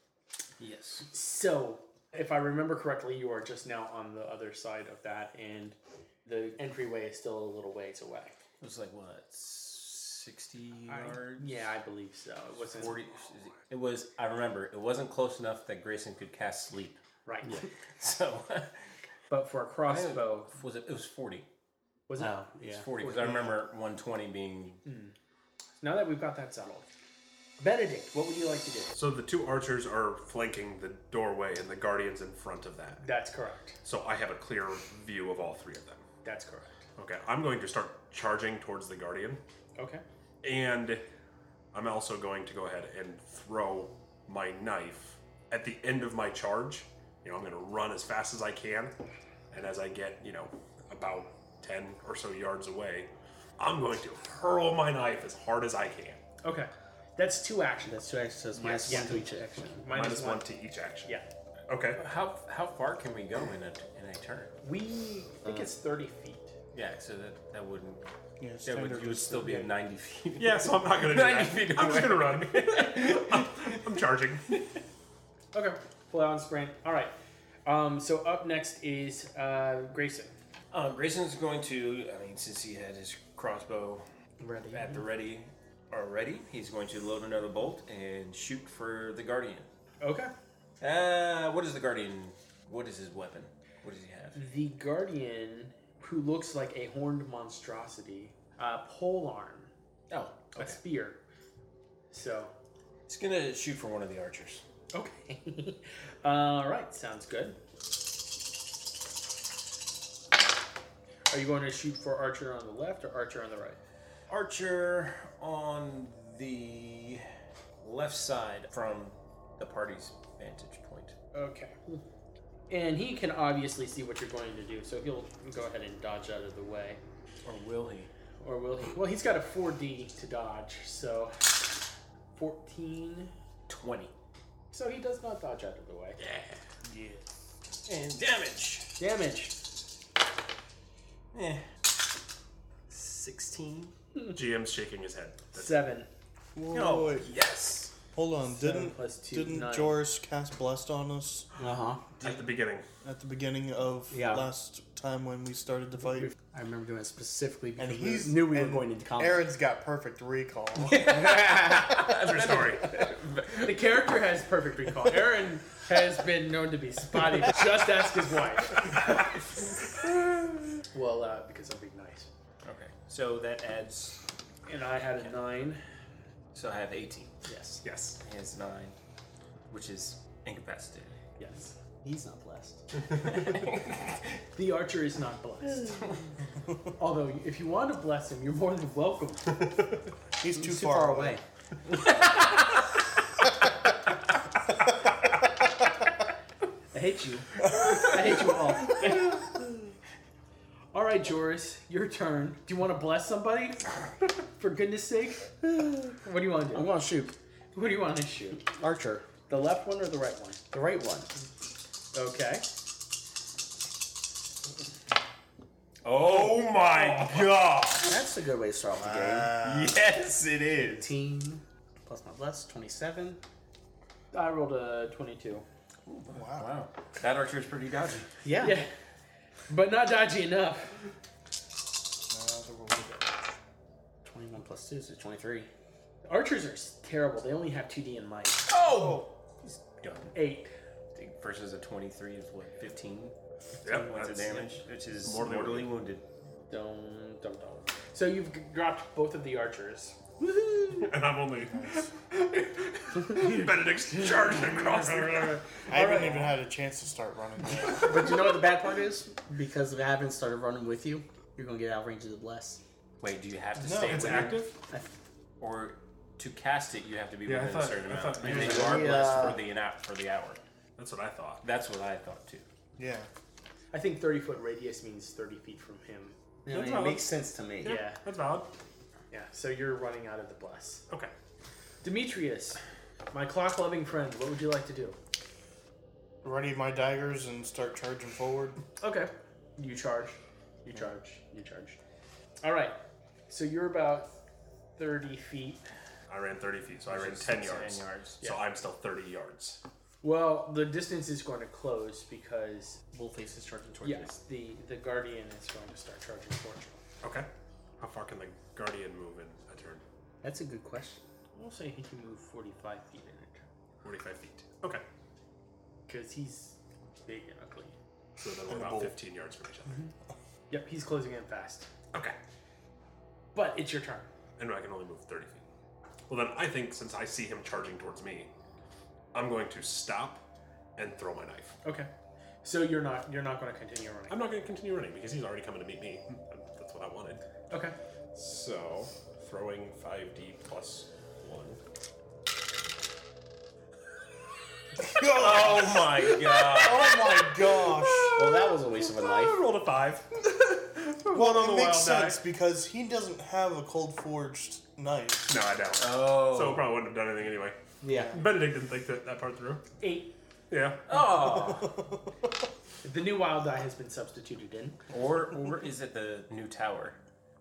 Yes. So, if I remember correctly, you are just now on the other side of that, and the entryway is still a little ways away. It was like what sixty I- yards. yeah, I believe so. It wasn't 40, it was. I remember. It wasn't close enough that Grayson could cast sleep. right, So but for a crossbow, was it? It was forty. was it? Oh, It's yeah. forty because I remember one twenty being Now that we've got that settled, Benedict, what would you like to do? So the two archers are flanking the doorway, and the guardians in front of that. That's correct. So I have a clear view of all three of them. That's correct. Okay, I'm going to start charging towards the guardian, Okay. and I'm also going to go ahead and throw my knife at the end of my charge. You know, I'm going to run as fast as I can, and as I get, you know, about 10 or so yards away, I'm going to hurl my knife as hard as I can. Okay. That's two actions. That's two exercises. Minus Yeah. one to each action. Minus, Minus one. one to each action. Yeah. Okay. How how far can we go in a in a turn? We I think it's thirty feet. Yeah, so that that wouldn't. Yeah, it's That would, standard you would just- still be at ninety feet. Yeah, so I'm not going to do 90 that. feet I'm just away. going to run. I'm, I'm charging. Okay. Full out and sprint. All right. Um, so up next is uh, Grayson. Um, Grayson's going to. I mean, since he had his crossbow Ready. at the ready already, he's going to load another bolt and shoot for the guardian. Okay. Uh, what is the guardian? What is his weapon? What does he have? The guardian, who looks like a horned monstrosity, uh, pole arm, Oh, a okay. spear. So He's gonna shoot for one of the archers. okay. All right. Sounds good. Are you going to shoot for Archer on the left or Archer on the right? Archer on the left side from the party's vantage point. Okay. And he can obviously see what you're going to do, so he'll go ahead and dodge out of the way. Or will he? Or will he? Well, he's got a 4D to dodge, so 14. 20. So he does not dodge out of the way. And damage. Damage. Eh. 16. GM's shaking his head. That's Seven. No. Wait, Yes. hold on. Seven Didn't plus two, didn't nine. Joris cast blast on us Uh huh. at the beginning. at the beginning of Yeah. last time when we started to fight? I remember doing it specifically because And we he's knew we were and going into combat. Aaron's got perfect recall. True story. The character has perfect recall. Aaron has been known to be spotty. but Just ask his wife. well, uh, because I'm being nice. Okay. So that adds. And I had a nine. So I have 18. Yes. yes. He has 9, which is incapacitated. Yes. he's not blessed. The archer is not blessed. Although, if you want to bless him, you're more than welcome. He's too, Too far away. I hate you. I hate you all. all right, Joris, your turn. Do you want to bless somebody? For goodness sake, what do you want to I'm do? gonna shoot Who do you want to shoot? Archer, The left one or the right one? the right one. Okay. Oh my god. That's a good way to start off the game. yes, it is. 18 plus my bless, 27. I rolled a 22. Wow. That archer is pretty dodgy. Yeah. Yeah. But not dodgy enough. 21 plus 2, so 23. Archers are s- terrible. They only have 2D in might. Oh! He's done. Eight. think versus a 23 is what, 15 Yep. points of that's- damage, which is Mortally mortally, wounded. Dum, dum, dum. So you've g- dropped both of the archers. And I'm only Benedict's charging across the I haven't even had a chance to start running. Yet. But you know what the bad part is? Because if I haven't started running with you, you're gonna get out of range of the bless. Wait, do you have to No, stay it's within- active. Or to cast it, you have to be Yeah, I within thought- a certain I amount. thought And maybe then they you are were, blessed uh, for the, ina- for the hour. That's what I thought. That's what I thought too. Yeah. I think 30 foot radius means 30 feet from him. You know, That's it valid. makes sense to me. Yeah. That's valid. Yeah. So you're running out of the bless. Okay. Demetrius, my clock loving friend, what would you like to do? Ready my daggers and start charging forward. Okay. You charge. You charge. You charge. All right. So you're about 30 feet. I ran 30 feet, so I ran is 10 10 yards. yards. So I'm still 30 yards. Well, the distance is going to close because Bullface is charging towards you. yes, the the guardian is going to start charging for you. Okay. How far can the guardian move in a turn? That's a good question. We'll say he can move 45 feet in it 45 feet. Okay. because he's big and ugly. So then we're about 15 yards from each other. Yep, he's closing in fast. Okay. But it's your turn. And I can only move 30 feet. Well, then I think since I see him charging towards me, I'm going to stop and throw my knife. Okay. So you're not you're not going to continue running. I'm not going to continue running because he's already coming to meet me. That's what I wanted. Okay. So, throwing 5d plus 1. Oh my god! Oh my gosh! Well, that was a waste of a Oh, I knife. rolled a 5. Well, wild it makes die. sense because he doesn't have a cold forged knife. No, I don't. Oh. So, it probably wouldn't have done anything anyway. Yeah. Benedict didn't think that, that part through. Eight. Yeah. Oh. The new wild die has been substituted in. or or is it the new tower?